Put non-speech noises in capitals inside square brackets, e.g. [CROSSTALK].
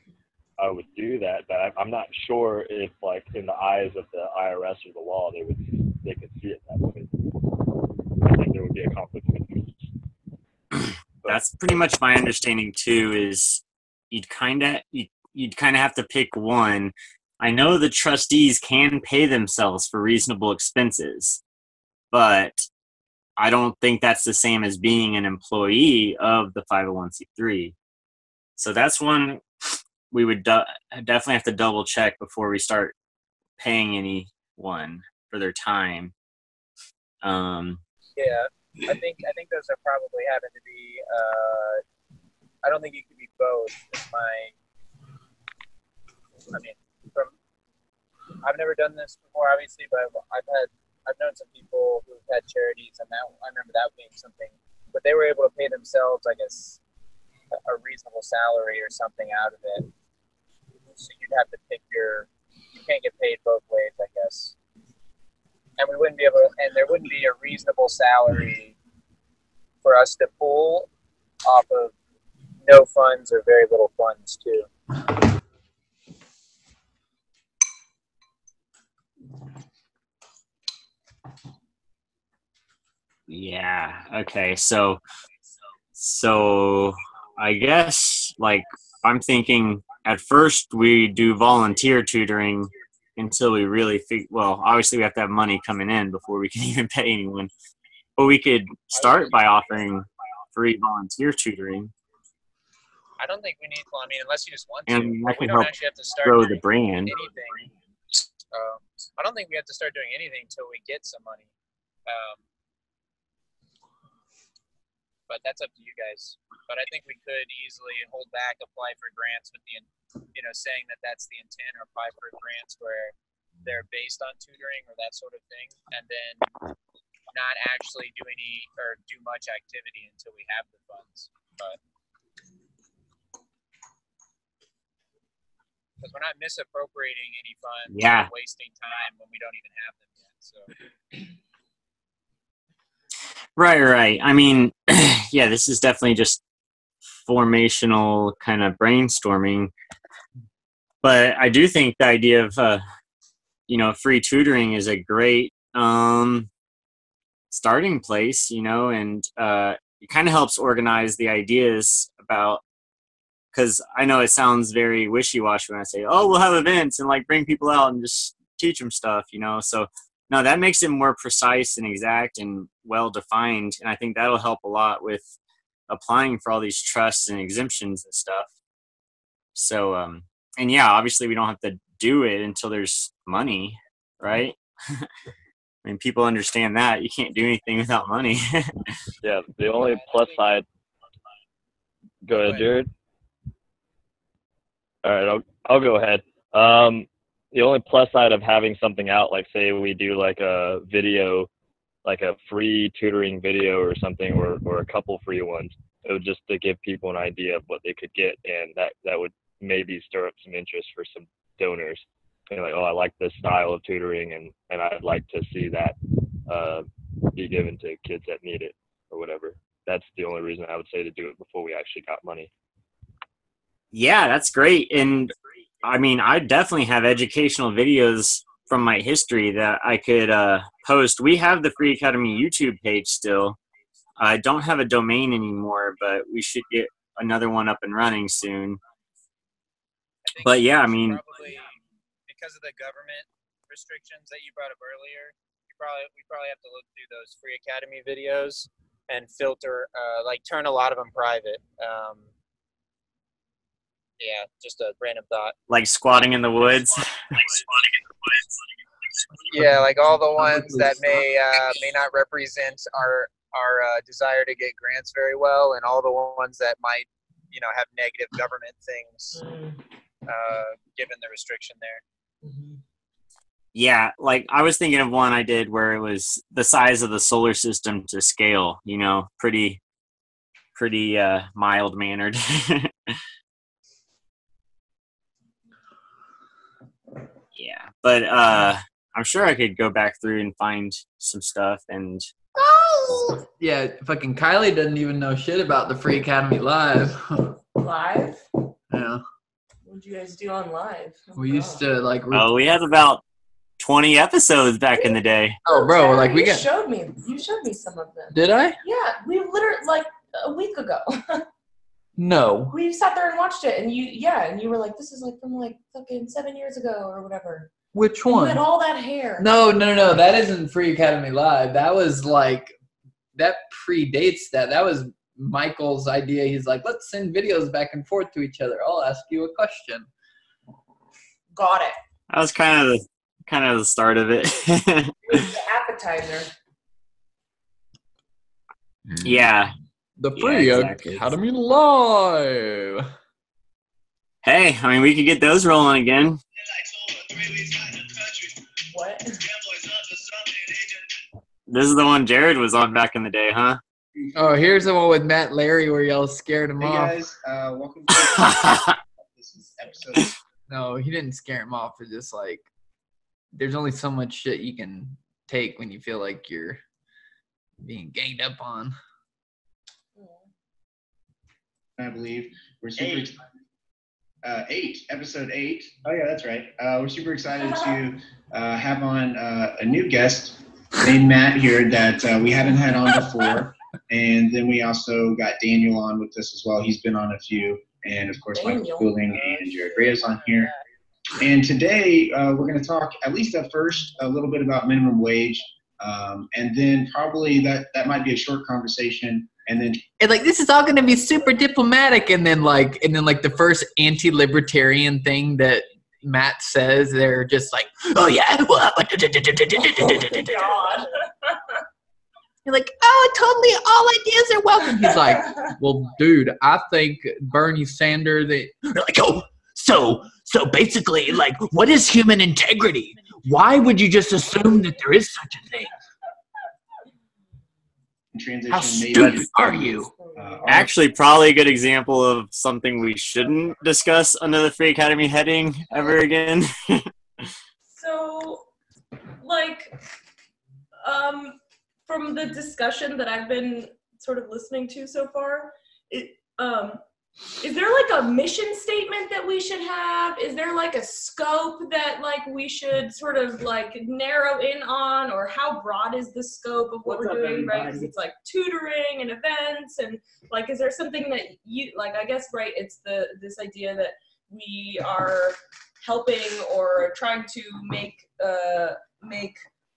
I would do that. But I'm not sure if, like, in the eyes of the IRS or the law, they would they could see it that way. I think there would be a conflict of interest. That's pretty much my understanding too. Is you'd kind of you, you'd kind of have to pick one. I know the trustees can pay themselves for reasonable expenses, but I don't think that's the same as being an employee of the 501c3. So that's one we would definitely have to double check before we start paying anyone for their time. Um, Yeah, I think I think those are probably having to be. Uh, I don't think you can be both. My. I mean, from I've never done this before, obviously, but I've had I've known some people who've had charities, and that I remember that being something. But they were able to pay themselves, I guess, a reasonable salary or something out of it. So you'd have to pick your. You can't get paid both ways, I guess and we wouldn't be able and there wouldn't be a reasonable salary for us to pull off of no funds or very little funds too. Yeah. Okay. So, so I guess like I'm thinking at first we do volunteer tutoring until we really think. Well, obviously we have to have money coming in before we can [LAUGHS] even pay anyone. But we could start by offering free volunteer tutoring, I don't think we need well, I mean unless you just want to. and that we can don't help actually have to start grow the brand. anything. Um, I don't think we have to start doing anything until we get some money. Um, but that's up to you guys. But I think we could easily hold back, apply for grants with the, you know, saying that that's the intent, or apply for grants where they're based on tutoring or that sort of thing, and then not actually do any or do much activity until we have the funds. But because we're not misappropriating any funds, Yeah. wasting time when we don't even have them yet. So. Right, right. I mean, [CLEARS THROAT] yeah, this is definitely just formational kind of brainstorming. But I do think the idea of, uh, you know, free tutoring is a great um, starting place, you know, and uh, it kind of helps organize the ideas about. Because I know it sounds very wishy-washy when I say, "Oh, we'll have events and like bring people out and just teach them stuff," you know. So no, that makes it more precise and exact and well defined, and I think that'll help a lot with applying for all these trusts and exemptions and stuff. So, um, and yeah, obviously we don't have to do it until there's money, right? [LAUGHS] I mean, people understand that you can't do anything without money. [LAUGHS] Yeah, the only plus side. Go ahead, Jared. All right, I'll I'll go ahead. Um, the only plus side of having something out, like say we do like a video, like a free tutoring video or something, or or a couple free ones, it would just to give people an idea of what they could get, and that that would maybe stir up some interest for some donors. And like, oh, I like this style of tutoring, and and I'd like to see that uh, be given to kids that need it or whatever. That's the only reason I would say to do it before we actually got money. yeah, that's great. And I mean, I definitely have educational videos from my history that I could uh, post. We have the Free Academy YouTube page still. I don't have a domain anymore, but we should get another one up and running soon. But yeah, I mean- probably because of the government restrictions that you brought up earlier, we probably we probably have to look through those free academy videos and filter, uh, like turn a lot of them private. Um, yeah, just a random thought. Like [LAUGHS] squatting in the woods. Yeah, like all the ones that may uh, may not represent our our uh, desire to get grants very well, and all the ones that might, you know, have negative government things, uh, given the restriction there. Mm-hmm. Yeah, like I was thinking of one I did where it was the size of the solar system to scale. You know, pretty, pretty uh, mild mannered. [LAUGHS] yeah, but uh, I'm sure I could go back through and find some stuff and. Yeah, fucking Kylie doesn't even know shit about the Free Academy Live. [LAUGHS] Live? Yeah. What did you guys do on live? we used to like. re- oh, we had about 20 episodes back in the day. oh, bro, like we you got. showed me. You showed me some of them. Did I? Yeah, we literally like a week ago. [LAUGHS] No. we sat there and watched it, and you, yeah, and you were like, "This is like from like fucking seven years ago or whatever." Which And you one? had all that hair. No, no, no, no. That isn't Free Academy Live. That was like that predates that. That was Michael's idea. He's like, let's send videos back and forth to each other. I'll ask you a question. Got it. That was kind of the kind of the start of it. It was [LAUGHS] the appetizer. Mm. yeah. The Yeah, Free exactly. Academy Live. Hey, I mean, we could get those rolling again. What? This is the one Jared was on back in the day, huh? Oh, here's the one with Matt Larry where y'all scared him Hey off. guys, uh, welcome to [LAUGHS] this is episode. No, he didn't scare him off. It's just like there's only so much shit you can take when you feel like you're being ganged up on. I believe we're super excited. Uh, eight, episode eight. Oh yeah, that's right. Uh, we're super excited to uh, have on uh, a new guest named Matt here that uh, we haven't had on before, and then we also got Daniel on with us as well. He's been on a few, and of course Michael Daniel. Cooling and Jared Reyes on here. And today uh, we're going to talk at least at first a little bit about minimum wage, um, and then probably that that might be a short conversation, and then And like this is all gonna be super diplomatic and then like and then like the first anti libertarian thing that Matt says, they're just like, Oh yeah, well [LAUGHS] God. [LAUGHS] You're like, oh, totally. All ideas are welcome. He's like, [LAUGHS] well, dude, I think Bernie Sanders. They, they're like, oh, so, so basically, like, what is human integrity? Why would you just assume that there is such a thing? transition. How stupid are you? uh, Actually, probably a good example of something we shouldn't discuss under the Free Academy heading ever again. [LAUGHS] So, like, um, from the discussion that I've been sort of listening to so far, it um, is there like a mission statement that we should have? Is there like a scope that like we should sort of like narrow in on, or how broad is the scope of what What's we're doing? Right? Because it's like tutoring and events, and like, is there something that you like? I guess right. It's the this idea that we are helping or trying to make uh, make